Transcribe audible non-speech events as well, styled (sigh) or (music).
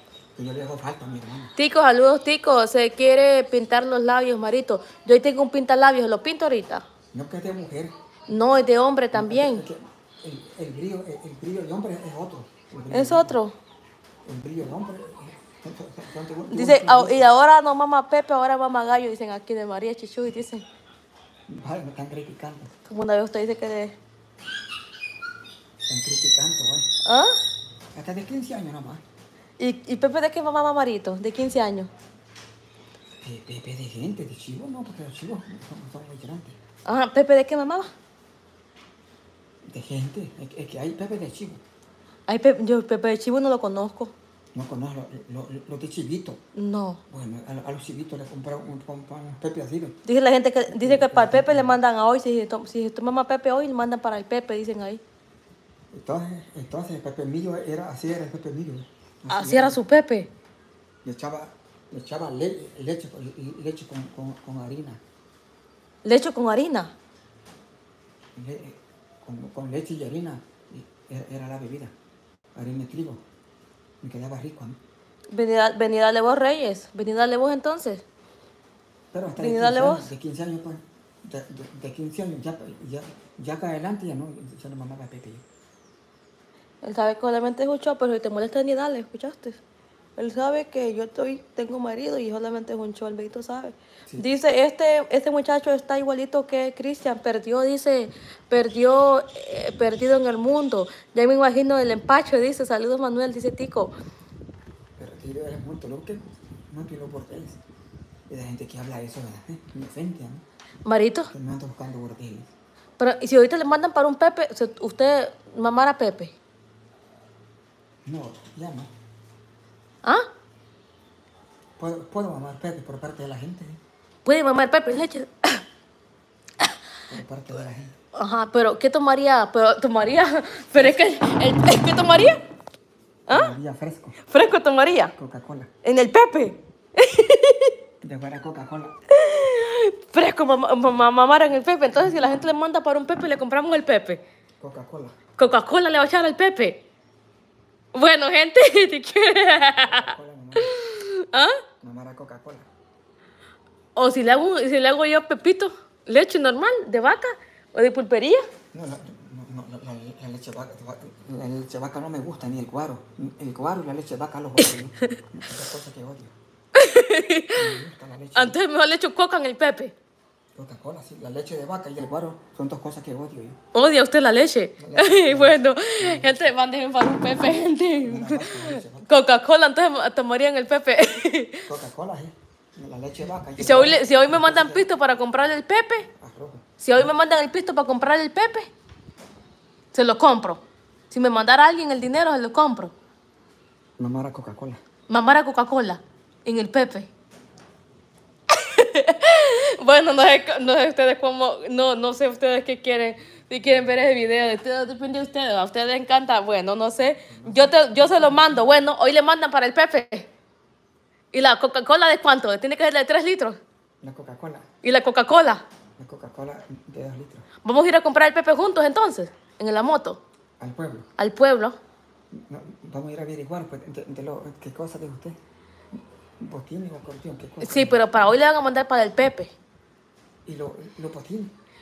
Que yo le hago falta a mi hermana. Tico, saludos, Tico. Se quiere pintar los labios, Marito. Yo hoy tengo un pintalabios. ¿Lo pinto ahorita? No que es de mujer. No, es de hombre Es también. que el, el brillo, el, el brillo de hombre es otro. Es otro. El brillo de hombre. Dice, son- "Ah, y ahora no mama Pepe, ahora mama Gallo. Dicen aquí de María Chichu. Y dicen, Me están criticando. como una vez usted dice que de... Están criticando, güey. ¿Ah? Hasta de 15 años nomás. ¿Y, y Pepe de qué mamá Marito? De 15 años. De, de, gente, de chivos, no, porque los chivos son, son muy grandes. Ajá, ¿Pepe de qué mamaba? De gente, es, que- es que hay Pepe de chivo. Ay, Pepe, yo Pepe de Chivo no lo conozco. No conozco los lo, lo de chivito. No. Bueno, a, a los chivitos les compraron un, un, Pepe así. Dice la gente que dice que para el Pepe le mandan a hoy. Si, si tu mamá Pepe hoy, le mandan para el Pepe, dicen ahí. Entonces, entonces el Pepe Millo era, así era el Pepe Millo. ¿ve? Así era su Pepe. Le echaba, le echaba le- leche, con- leche con, con, con harina. Leche con harina. Le- con, con leche y harina era, era la bebida. Harina y trigo. Me quedaba rico a mí. Venida, venida de vos, Reyes. Venida de vos, entonces. Pero hasta de Vení, 15, dale años, vos. de 15 años, pues, de, de, de 15 años, ya, ya, ya acá adelante ya no, ya no mamaba Pepe. Él sabe que solamente escuchó, pero si te molesta ni dale, ¿escuchaste? Él sabe que yo estoy, tengo marido y solamente es un show, el Beito sabe. Dice, este, este muchacho está igualito que Cristian, perdió, dice, perdió, eh, perdido en el mundo. Ya me imagino el empacho, dice, saludos Manuel, dice Tico. Pero si yo eres muerto, lo que no quiero bordeles. Y la gente que habla eso, ¿verdad? Eh, Me ofende, ¿no? Marito, Que buscando bordeles. pero ¿y si ahorita le mandan para un Pepe, usted mamar a Pepe? No, ya no. ¿Ah? Puedo, puedo mamar Pepe por parte de la gente. ¿Puede mamar Pepe leche? por parte de la gente. Ajá, pero ¿qué tomaría? Pero tomaría, pero es que, el, ¿qué tomaría? ¿Ah? Día fresco, Fresco tomaría. Coca-Cola. En el Pepe. (laughs) De fuera Coca-Cola. Fresco mam- mam- mamar en el Pepe. Entonces, si la gente le manda para un Pepe, le compramos el Pepe. Coca-Cola. Coca-Cola le va a echar al Pepe. Bueno, gente, (laughs) mamá. ¿Ah? Mamar a Coca-Cola. O si le hago, si le hago yo Pepito, leche normal, de vaca o de pulpería. No, la, no, no, la, la leche vaca, la leche vaca no me gusta, ni el guaro. El guaro y la leche vaca los odio. ¿no? (laughs) Esas cosas que odio. (laughs) Me gusta la leche. Antes mejor le echo coca en el Pepe. Coca-Cola, sí. La leche de vaca y el guaro son dos cosas que odio yo. Odia usted la leche. (laughs) bueno, gente, mándenme para un Pepe, gente. La vaca, la leche vaca. Coca-Cola, entonces tomaría en el Pepe. (laughs) Coca-Cola, sí. La leche vaca y el si, hoy, guaro, le- si hoy me mandan pisto para comprarle el Pepe, si hoy me mandan el pisto para comprarle el Pepe, se lo compro. Si me mandara alguien el dinero, se lo compro. Mamar a Coca-Cola. Mamar a Coca-Cola en el Pepe. (laughs) bueno, no sé, no sé ustedes cómo, no, no sé ustedes qué quieren, si quieren ver ese video, depende de ustedes, a ustedes les encanta, bueno, no sé, yo, te, yo se lo mando, bueno, hoy le mandan para el Pepe. ¿Y la Coca-Cola de cuánto? Tiene que ser de 3 litros. La Coca-Cola. ¿Y la Coca-Cola? La Coca-Cola de dos litros. Vamos a ir a comprar el Pepe juntos entonces, en la moto, Al pueblo. al pueblo. No, vamos a ir a averiguar pues, de, de lo, qué cosa de usted. Botines o acordeón, qué cosa. Sí, pero para hoy le van a mandar para el Pepe. Y lo- los botines.